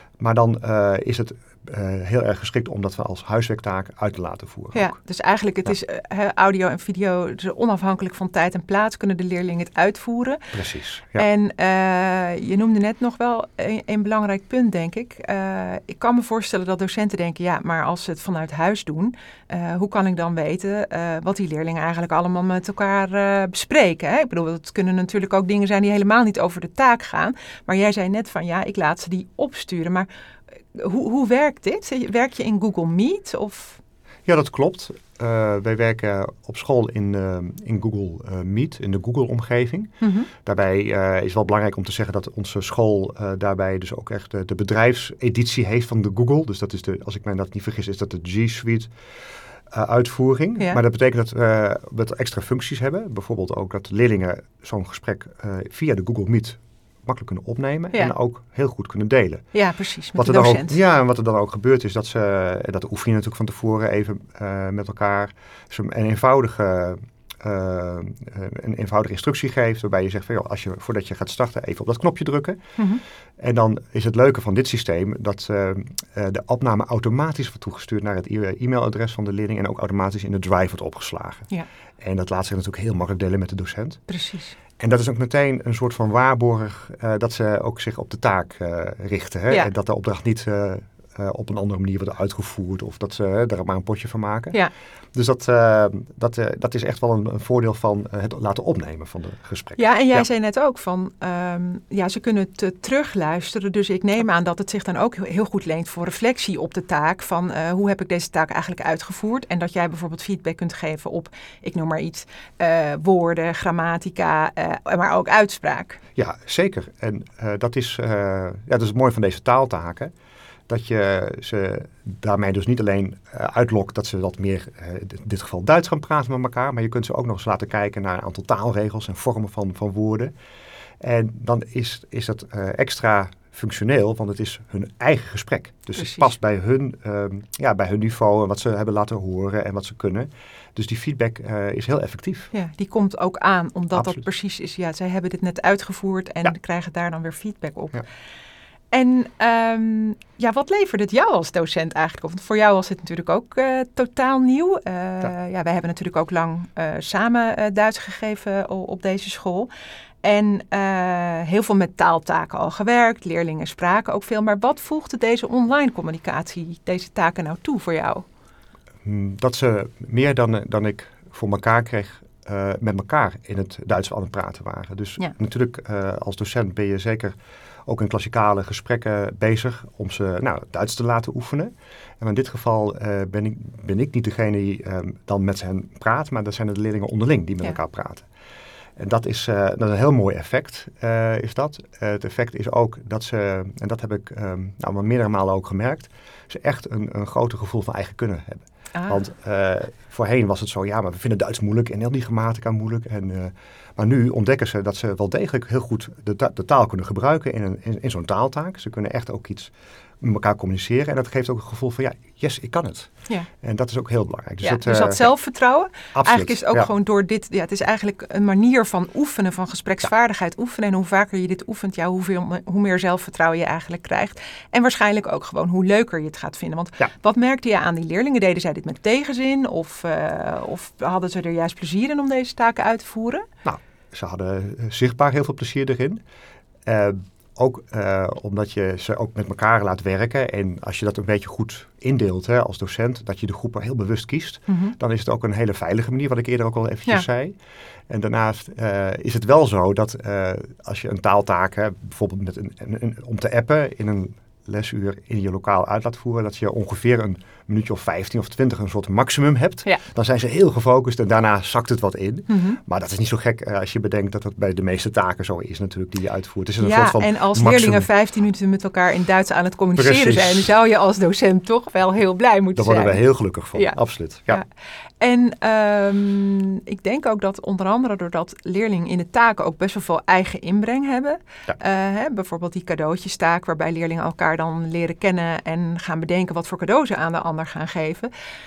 Maar dan eh, is het heel erg geschikt om dat we als huiswerktaak uit te laten voeren. Ja, ook. dus eigenlijk het Ja. is eh, audio en video, dus onafhankelijk van tijd en plaats kunnen de leerlingen het uitvoeren. Precies. Ja. En eh, je noemde net nog wel een, een belangrijk punt, denk ik. Eh, ik kan me voorstellen dat docenten denken, ja, maar als ze het vanuit huis doen, eh, hoe kan ik dan weten eh, wat die leerlingen eigenlijk allemaal met elkaar eh, bespreken? Hè? Ik bedoel, het kunnen natuurlijk ook dingen zijn die helemaal niet over de taak gaan. Maar jij zei net van, ja, ik laat ze die opsturen. Maar eh, hoe, hoe werkt dit? Werk je in Google Meet of... Ja, dat klopt. Eh, wij werken op school in, eh, in Google eh, Meet, in de Google-omgeving. Mhm. Daarbij is wel belangrijk om te zeggen dat onze school daarbij dus ook echt de, de bedrijfseditie heeft van de Google. Dus dat is de, als ik mij dat niet vergis, is dat de G Suite uitvoering. Ja. Maar dat betekent dat we extra functies hebben. Bijvoorbeeld ook dat leerlingen zo'n gesprek via de Google Meet makkelijk kunnen opnemen Ja. en ook heel goed kunnen delen. Ja, precies, met Wat de er, dan ook, ja, en wat er dan ook gebeurt is dat ze, en dat oefen je natuurlijk van tevoren even eh, met elkaar, ze een eenvoudige, eh, een eenvoudige instructie geeft, waarbij je zegt van, joh, als je, voordat je gaat starten even op dat knopje drukken. Mhm. En dan is het leuke van dit systeem dat eh, eh, de opname automatisch wordt toegestuurd naar het e-mailadres van de leerling en ook automatisch in de drive wordt opgeslagen. Ja. En dat laat zich natuurlijk heel makkelijk delen met de docent. Precies. En dat is ook meteen een soort van waarborg eh, dat ze ook zich op de taak eh, richten. Hè? Ja. En dat de opdracht niet eh, op een andere manier wordt uitgevoerd of dat ze daar maar een potje van maken. Ja. Dus dat, eh, dat, eh, dat is echt wel een, een voordeel van het laten opnemen van de gesprekken. Ja, en jij Ja. zei net ook van, ehm, ja, ze kunnen het terugluisteren. Dus ik neem aan dat het zich dan ook heel, goed leent voor reflectie op de taak. Van hoe heb ik deze taak eigenlijk uitgevoerd? En dat jij bijvoorbeeld feedback kunt geven op, ik noem maar iets, woorden, grammatica, maar ook uitspraak. Ja, zeker. En dat, is, ja, dat is het mooie van deze taaltaken. Dat je ze daarmee dus niet alleen eh, uitlokt dat ze wat meer, eh, in dit geval Duits gaan praten met elkaar. Maar je kunt ze ook nog eens laten kijken naar een aantal taalregels en vormen van, van woorden. En dan is, is dat eh, extra functioneel, want het is hun eigen gesprek. Dus Precies. het past bij hun, ehm, ja, bij hun niveau en wat ze hebben laten horen en wat ze kunnen. Dus die feedback is heel effectief. Ja, die komt ook aan, omdat Absoluut. dat precies is. Ja, zij hebben dit net uitgevoerd en Ja. krijgen daar dan weer feedback op. Ja. En ehm, ja, wat levert het jou als docent eigenlijk op? Want voor jou was het natuurlijk ook eh, totaal nieuw. Eh, ja. wij hebben natuurlijk ook lang eh, samen Duits gegeven op deze school. En heel veel met taaltaken al gewerkt. Leerlingen spraken ook veel. Maar wat voegde deze online communicatie, deze taken nou toe voor jou? Mm, Dat ze meer dan, dan ik voor elkaar kreeg met elkaar in het Duits aan het praten waren. Dus Ja. natuurlijk, als docent ben je zeker ook in klassikale gesprekken bezig om ze nou, Duits te laten oefenen. En in dit geval uh, ben, ik, ben ik niet degene die um, dan met hen praat, maar dat zijn de leerlingen onderling die met Ja. elkaar praten. En dat is, uh, dat is een heel mooi effect, uh, is dat. het effect is ook dat ze, en dat heb ik um, nou, meerdere malen ook gemerkt, ze echt een, een groter gevoel van eigen kunnen hebben. Ah. Want voorheen was het zo, ja, maar we vinden Duits moeilijk en heel die grammatica moeilijk. En, maar nu ontdekken ze dat ze wel degelijk heel goed de, ta de taal kunnen gebruiken in, een, in, in zo'n taaltaak. Ze kunnen echt ook iets met elkaar communiceren. En dat geeft ook een gevoel van, ja, yes, ik kan het. Ja. En dat is ook heel belangrijk. Dus, ja, het, dus dat uh, zelfvertrouwen. absoluut, Eigenlijk is het ook ja. gewoon door dit. Ja, het is eigenlijk een manier van oefenen, van gespreksvaardigheid oefenen. En hoe vaker je dit oefent, ja, hoeveel, hoe meer zelfvertrouwen je eigenlijk krijgt. En waarschijnlijk ook gewoon hoe leuker je het gaat vinden. Want wat merkte je aan die leerlingen? Deden zij dit met tegenzin? Of, uh, of hadden ze er juist plezier in om deze taken uit te voeren? Nou, ze hadden uh, zichtbaar heel veel plezier erin. Uh, ook uh, omdat je ze ook met elkaar laat werken. En als je dat een beetje goed indeelt hè, als docent, dat je de groepen heel bewust kiest, Mm -hmm. dan is het ook een hele veilige manier, wat ik eerder ook al eventjes Ja. zei. En daarnaast uh, is het wel zo dat uh, als je een taaltaak hebt, bijvoorbeeld met een, een, een, om te appen in een lesuur in je lokaal uit laat voeren, dat je ongeveer een minuutje of 15 of 20 een soort maximum hebt. Ja. Dan zijn ze heel gefocust en daarna zakt het wat in. Mm -hmm. Maar dat is niet zo gek uh, als je bedenkt dat dat bij de meeste taken zo is natuurlijk die je uitvoert. Het is een ja, soort van en als maximum. leerlingen 15 minuten met elkaar in Duits aan het communiceren Precies. zijn, zou je als docent toch wel heel blij moeten Daar worden zijn. we heel gelukkig van, Ja. absoluut. Ja. En um, ik denk ook dat onder andere doordat leerlingen in de taken ook best wel veel eigen inbreng hebben. Ja. Uh, hè, bijvoorbeeld die cadeautjestaak waarbij leerlingen elkaar dan leren kennen en gaan bedenken wat voor cadeau ze aan de ander gaan geven.